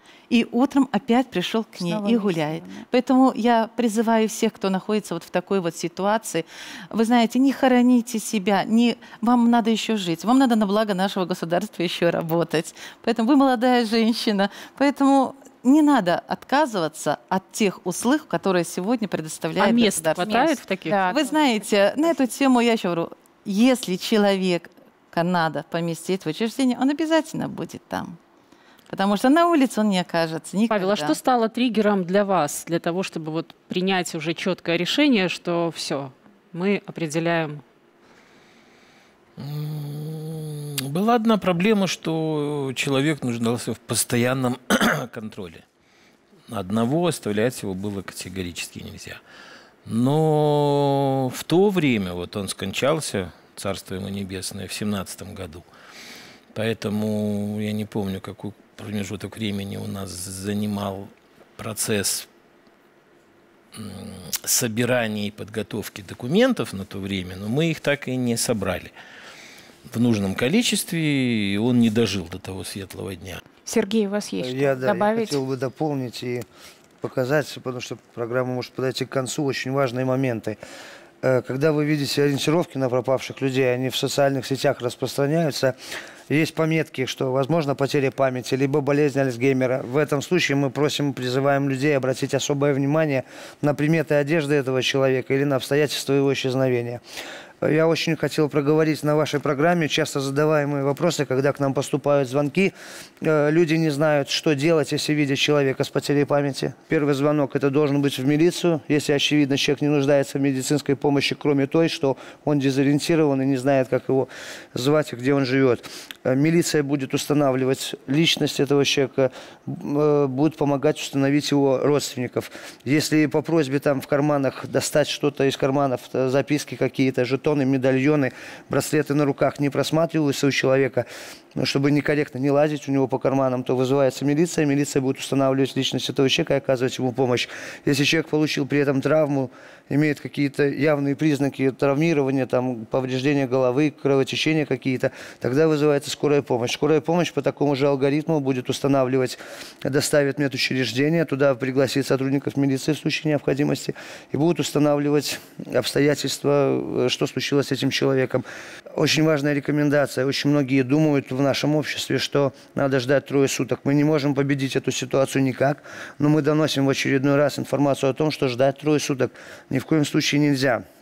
и утром опять пришел к ней Снова и гуляет. да. Поэтому я призываю всех, кто находится вот в такой вот ситуации, вы знаете, не хороните себя, не, вам надо еще жить, вам надо на благо нашего государства еще работать. Поэтому вы молодая женщина, поэтому не надо отказываться от тех услуг, которые сегодня предоставляет А мест хватает Мест. в таких? Да. Вы знаете, на эту тему я еще говорю, если человек надо поместить в учреждение, он обязательно будет там. Потому что на улице он не окажется никогда. Павел, а что стало триггером для вас, для того, чтобы вот принять уже четкое решение, что все, мы определяем Была одна проблема, что человек нуждался в постоянном контроле. Одного оставлять его было категорически нельзя. Но в то время, вот он скончался, царство ему небесное, в семнадцатом году. Поэтому я не помню, какой промежуток времени у нас занимал процесс собирания и подготовки документов на то время, но мы их так и не собрали в нужном количестве, и он не дожил до того светлого дня. Сергей, у вас есть Я, что да, я добавить? хотел бы дополнить и показать, потому что программа может подойти к концу, очень важные моменты. Э, когда вы видите ориентировки на пропавших людей, они в социальных сетях распространяются, есть пометки, что возможно потеря памяти, либо болезнь Альцгеймера. В этом случае мы просим, призываем людей обратить особое внимание на приметы одежды этого человека или на обстоятельства его исчезновения. Я очень хотел проговорить на вашей программе часто задаваемые вопросы, когда к нам поступают звонки. Э, люди не знают, что делать, если видят человека с потерей памяти. Первый звонок – это должен быть в милицию, если, очевидно, человек не нуждается в медицинской помощи, кроме той, что он дезориентирован и не знает, как его звать и где он живет. Э, милиция будет устанавливать личность этого человека, э, будет помогать установить его родственников. Если по просьбе там в карманах достать что-то из карманов, записки какие-то, жетоны, жетоны, медальоны, браслеты на руках. Не просматриваются у человека, но чтобы некорректно не лазить у него по карманам, то вызывается милиция, милиция будет устанавливать личность этого человека и оказывать ему помощь. Если человек получил при этом травму, имеет какие-то явные признаки травмирования, там, повреждения головы, кровотечения какие-то, тогда вызывается скорая помощь. Скорая помощь по такому же алгоритму будет устанавливать, доставит медучреждение, туда пригласит сотрудников милиции в случае необходимости и будут устанавливать обстоятельства, что случилось с этим человеком. Очень важная рекомендация. Очень многие думают в нашем обществе, что надо ждать трое суток. Мы не можем победить эту ситуацию никак, но мы доносим в очередной раз информацию о том, что ждать трое суток ни в коем случае нельзя.